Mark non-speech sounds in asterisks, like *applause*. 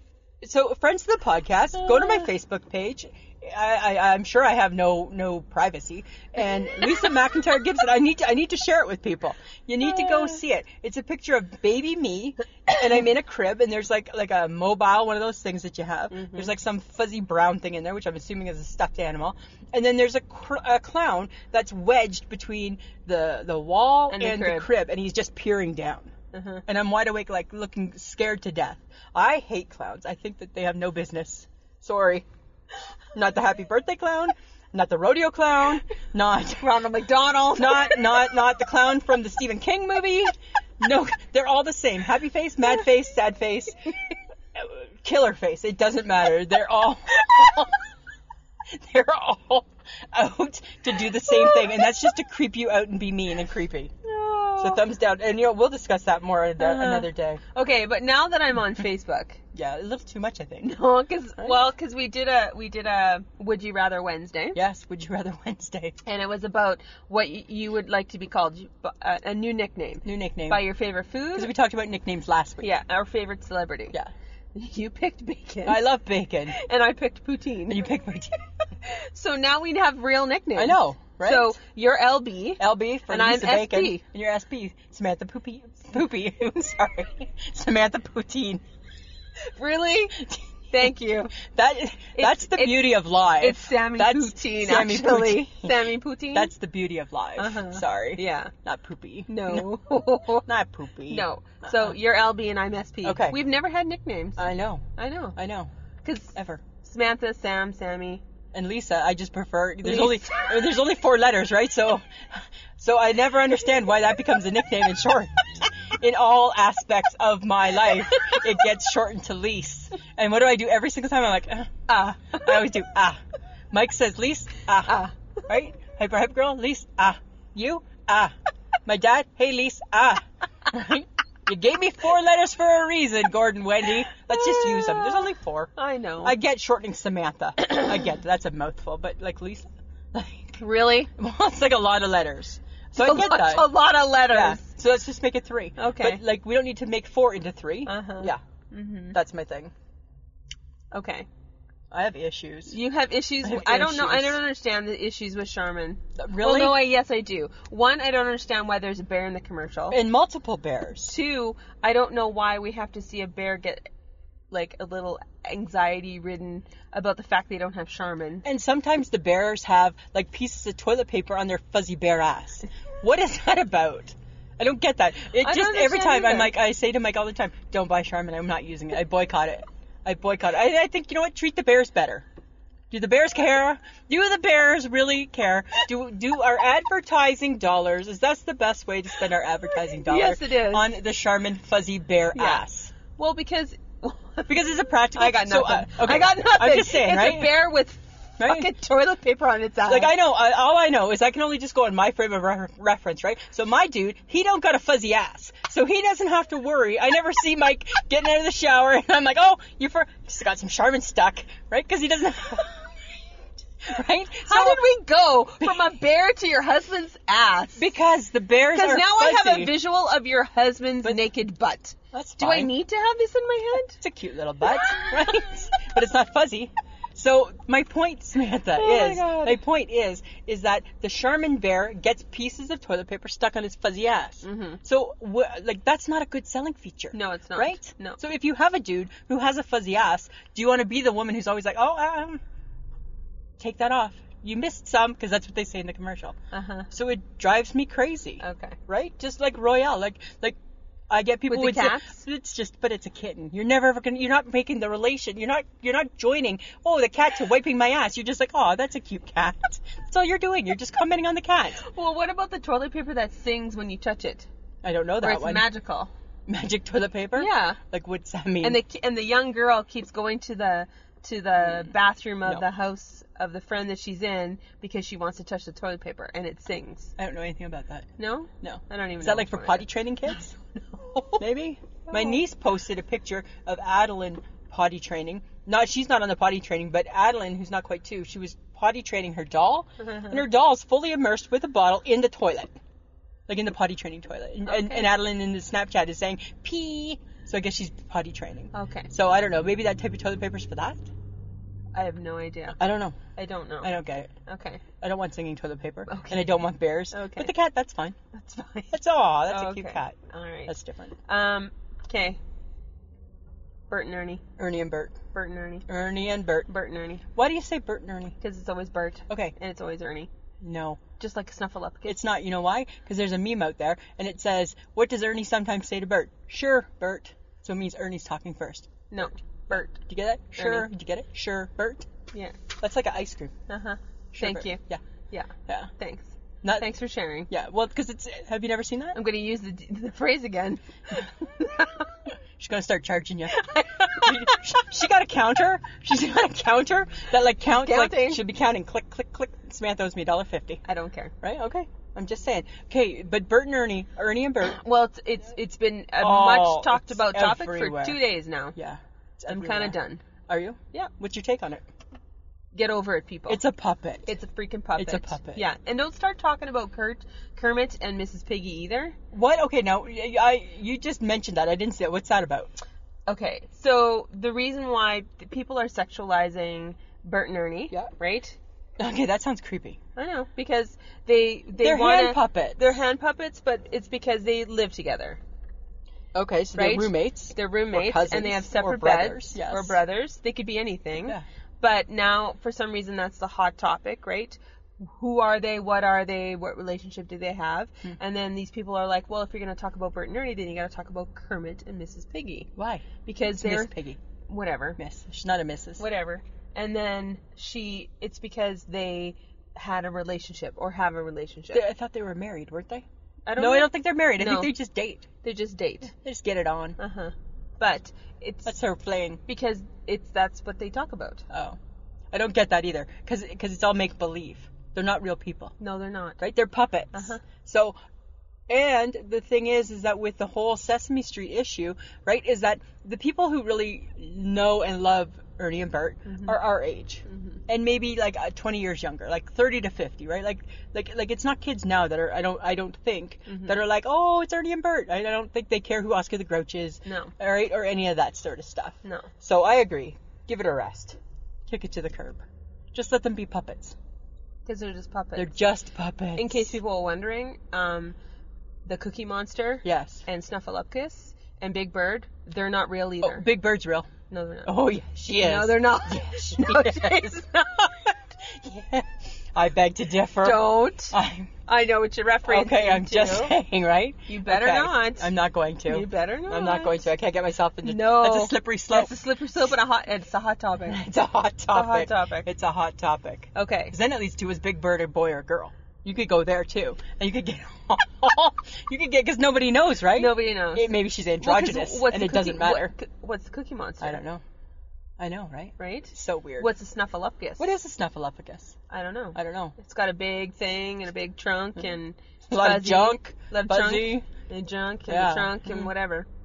So friends of the podcast, go to my Uh. Facebook page. I, I, I'm sure I have no no privacy. And Lisa McIntyre Gibson, I need to I need to share it with people. You need to go Uh. see it. It's a picture of baby me, and I'm in a crib, and there's like like a mobile one of those things that you have. Mm-hmm. There's like some fuzzy brown thing in there, which I'm assuming is a stuffed animal. And then there's a, cr- a clown that's wedged between the the wall And and, the the crib. crib, and he's just peering down Uh-huh. and I'm wide awake, like looking scared to death. I hate clowns. I think that they have no business. Sorry, not the happy birthday clown, not the rodeo clown, not Ronald McDonald. *laughs* not not not the clown from the Stephen King movie. No, they're all the same. Happy face, mad face, sad face, killer face. It doesn't matter. They're all they're all out to do the same thing, and that's just to creep you out and be mean and creepy. No. So thumbs down, and you know we'll discuss that more at Oh. Uh-huh. another day. okay, but now that I'm on *laughs* Facebook, Yeah, a little too much, I think. *laughs* no, because well, because we did a we did a Would You Rather Wednesday, Yes, would you rather *laughs* Wednesday? and it was about what y- you would like to be called, you- bu- a, a new nickname New nickname. by your favorite Because we food. talked about nicknames last week. Yeah, our favorite celebrity. Yeah. *laughs* You picked bacon. I love bacon. *laughs* and I picked poutine. And you pick *laughs* my so now we have real nicknames. I know, right? So you're LB. LB for And I'm Lisa Bacon. SB. And you're SP. Samantha Poopy. Poopy. *laughs* Sorry. Samantha Poutine. Really? *laughs* Thank you. That, that's the it's- beauty of life. It's Sammy That's Poutine, Sammy actually. Poutine. *laughs* Sammy Poutine. That's the beauty of life. Uh-huh. Sorry. yeah. Not poopy. No. *laughs* Not poopy. no. So you're LB and I'm SP. Uh-uh. Okay. We've never had nicknames. I know. I know. I know. Because Ever. Samantha, Sam, Sammy. and Lisa, I just prefer. There's Lisa. only there's only four letters, right? So, so I never understand why that becomes a nickname in short. In all aspects of my life, it gets shortened to Lise. And what do I do every single time? I'm like, uh, Ah. I always do ah. Mike says Lise, ah, *laughs* *laughs* Ah. right? Hyper hype girl, Lise, ah. You, ah. My dad, hey Lise, ah. Right? You gave me four letters for a reason, Gordon Wendy. Let's just use them. There's only four. I know. I get shortening Samantha. I get that's a mouthful, but like Lisa, like really? *laughs* well, it's like a lot of letters. So A I get lot, that. a lot of Yeah. letters. So let's just make it three. Okay. But like we don't need to make four into 3 Uh-huh. Yeah, hmm that's my thing. Okay. I have issues. You have issues. I I, have don't know. I issues. don't understand the issues with Charmin. Really? Well, no, I, yes, I do. One, I don't understand why there's a bear in the commercial. and multiple bears. Two, I don't know why we have to see a bear get like a little anxiety ridden about the fact they don't have Charmin. And sometimes the bears have like pieces of toilet paper on their fuzzy bear ass. What is that about? I don't get that. It I don't just every understand time I'm either. like I say to Mike all the time, "Don't buy Charmin. I'm not using it. I boycott it. I boycott it." I, I think you know what? Treat the bears better. Do the bears care? Do the bears really care? Do do our advertising dollars? Is that's the best way to spend our advertising dollars? *laughs* Yes, it is. On the Charmin fuzzy bear Yeah. ass. Well, because *laughs* Because it's a practical. I got so, nothing. uh, okay. I got nothing. I'm just saying, it's right? a bear with Right? fucking toilet paper on its ass. Like I know, I, all I know is I can only just go on my frame of re- reference, right? So my dude, he don't got a fuzzy ass, so he doesn't have to worry. I never see Mike getting out of the shower, and I'm like, oh, you for he's got some Charmin stuck, right? Because *laughs* he doesn't. *laughs* right? How So- did we go from a bear to your husband's ass? Because the bears Because are now I have fuzzy. a visual of your husband's naked butt. That's Do I fine. need to have this in my head? It's a cute little butt, *laughs* right? but it's not fuzzy. So my point, *laughs* Samantha, Oh my is God. my point is is that the Charmin bear gets pieces of toilet paper stuck on his fuzzy ass. Mhm. So wh- like that's not a good selling feature. No, it's not. Right? No. So if you have a dude who has a fuzzy ass, do you want to be the woman who's always like, oh, um, take that off, you missed some because that's what they say in the commercial. Uh huh. So it drives me crazy. Okay. right? Just like Royale, like like I get people With the would cats? Say, it's just, but it's a kitten. You're never ever gonna. You're not making the relation. You're not. You're not joining. Oh, the cat's wiping my ass. You're just like, oh, that's a cute cat. *laughs* That's all you're doing. You're just commenting on the cat. Well, what about the toilet paper that sings when you touch it? I don't know Where that it's one. magical. *laughs* Magic toilet paper. Yeah. Like what's that mean? And the ki- and the young girl keeps going to the to the bathroom of Mm. No. the house of the friend that she's in because she wants to touch the toilet paper and it sings. I don't know anything about that. No? No. I don't even Is know that like which for one it potty is. *laughs* training kids? No. *laughs* Maybe. My No. niece posted a picture of Adeline potty training. Not she's not on the potty training, but Adeline, who's not quite two, she was potty training her doll, Uh-huh. and her doll's fully immersed with a bottle in the toilet, like in the potty training toilet. And, and, Okay. and Adeline in the Snapchat is saying pee, so I guess she's potty training. Okay. So I don't know. Maybe that type of toilet paper's for that. I have no idea. I don't know. I don't know. I don't get it. Okay. I don't want singing toilet paper, Okay. and I don't want bears. Okay. But the cat, that's fine. That's fine. That's all. That's a cute Okay. cat. All right. That's different. Um, okay. Bert and Ernie. Ernie and Bert. Bert and Ernie. Ernie and Bert. Bert and Ernie. Why do you say Bert and Ernie? Because it's always Bert Okay, and it's always Ernie. no, Just like Snuffleupagus. it's not. You know why? Because there's a meme out there, and it says, "What does Ernie sometimes say to Bert?" Sure, Bert. So it means Ernie's talking first. No. Bert. Do you get that? Sure. Ernie. Do you get it? Sure, Bert. Yeah. That's like an ice cream. Uh huh. Sure, Thank Bert. you. Yeah, Yeah. yeah. Thanks. Not. Thanks Um. for sharing. Yeah. Well, because it's. Have you never seen that? I'm going to use the, the phrase *laughs* again. She's gonna start charging you. *laughs* she, she got a counter. She's got a counter that like counts. Counting. Like, she'll be counting. Click, click, click. Samantha owes me a dollar fifty. I don't care. Right? Okay. I'm just saying. Okay, but Bert and Ernie, Ernie and Bert. Well, it's it's it's been a Oh, much talked it's about topic everywhere. for two days now. Yeah. It's I'm everywhere. kind of done. Are you? Yeah. What's your take on it? Get over it, people. It's a puppet. It's a freaking puppet. It's a puppet. Yeah, and don't start talking about Kurt, Kermit, and Mrs. Piggy either. what? Okay, now y- I you just mentioned that. I didn't see it. What's that about? Okay, so the reason why the people are sexualizing Bert and Ernie, Yeah. right? Okay, that sounds creepy. I know because they they They are wanna, hand puppets. They're hand puppets, but it's because they live together. okay, so right? they're roommates. They're roommates, and they cousins, have or separate brothers, beds yes. or brothers. They could be anything. Yeah. But now, for some reason, that's the hot topic, right? Who are they? What are they? What relationship do they have? Hmm. And then these people are like, well, if you're going to talk about Bert and Ernie, then you got to talk about Kermit and Mrs. Piggy Why? because It's they're Miss Piggy. whatever, Miss. She's not a Mrs. whatever. And then she, it's because they had a relationship or have a relationship. They- I thought they were married, weren't they? I don't no, know. I don't think they're married. I No. think they just date. They just date. They just get it on. Uh huh. But it's That's her playing. because it's that's what they talk about. Oh, I don't get that either. Because it's all make believe. They're not real people. No, they're not. right? They're puppets. Uh-huh. So, and the thing is, is that with the whole Sesame Street issue, right, is that the people who really know and love Ernie and Bert Mm-hmm. are our age, and maybe like uh, 20 years younger, like 30 to 50, right? Like, like, like it's not kids now that are I don't I don't think Mm-hmm. that are like, oh, it's Ernie and Bert. I, I don't think they care who Oscar the Grouch is, No. all right, or any of that sort of stuff. No. So I agree. Give it a rest. Kick it to the curb. Just let them be puppets. Because they're just puppets. They're just puppets. In case people are wondering, um, the Cookie Monster Yes. and Snuffleupagus and Big Bird, they're not real Oh, either. Big Bird's real. no, they're not. Oh yeah, she is. No, *laughs* they're not. she *laughs* no, is. she's not. Yeah. I beg to differ. Don't. I'm, I know what you're referencing. okay, I'm to. just saying, right? You better Okay, not. I'm not going to. You better not. I'm not going to. I can't get myself into. No. That's a slippery slope. That's a slippery slope and a hot. It's a hot *laughs* topic. It's a hot topic. topic. It's a hot topic. Okay. 'Cause then it leads to is Big Bird a boy or a girl? You could go there too, and you could get. *laughs* you could get because nobody knows, right? Nobody knows. It- maybe she's Well, 'cause androgynous, what's and the it doesn't cookie- what matter. co- what's the Cookie Monster? I don't know. I know, right? Right? So weird. What's a Snuffleupagus? What is a snuffleupagus? I don't know. I don't know. It's got a big thing and a big trunk and Mm-hmm. A lot of fuzzy- junk. a lot of fuzzy. junk and junk and Yeah. the trunk and Mhm. whatever.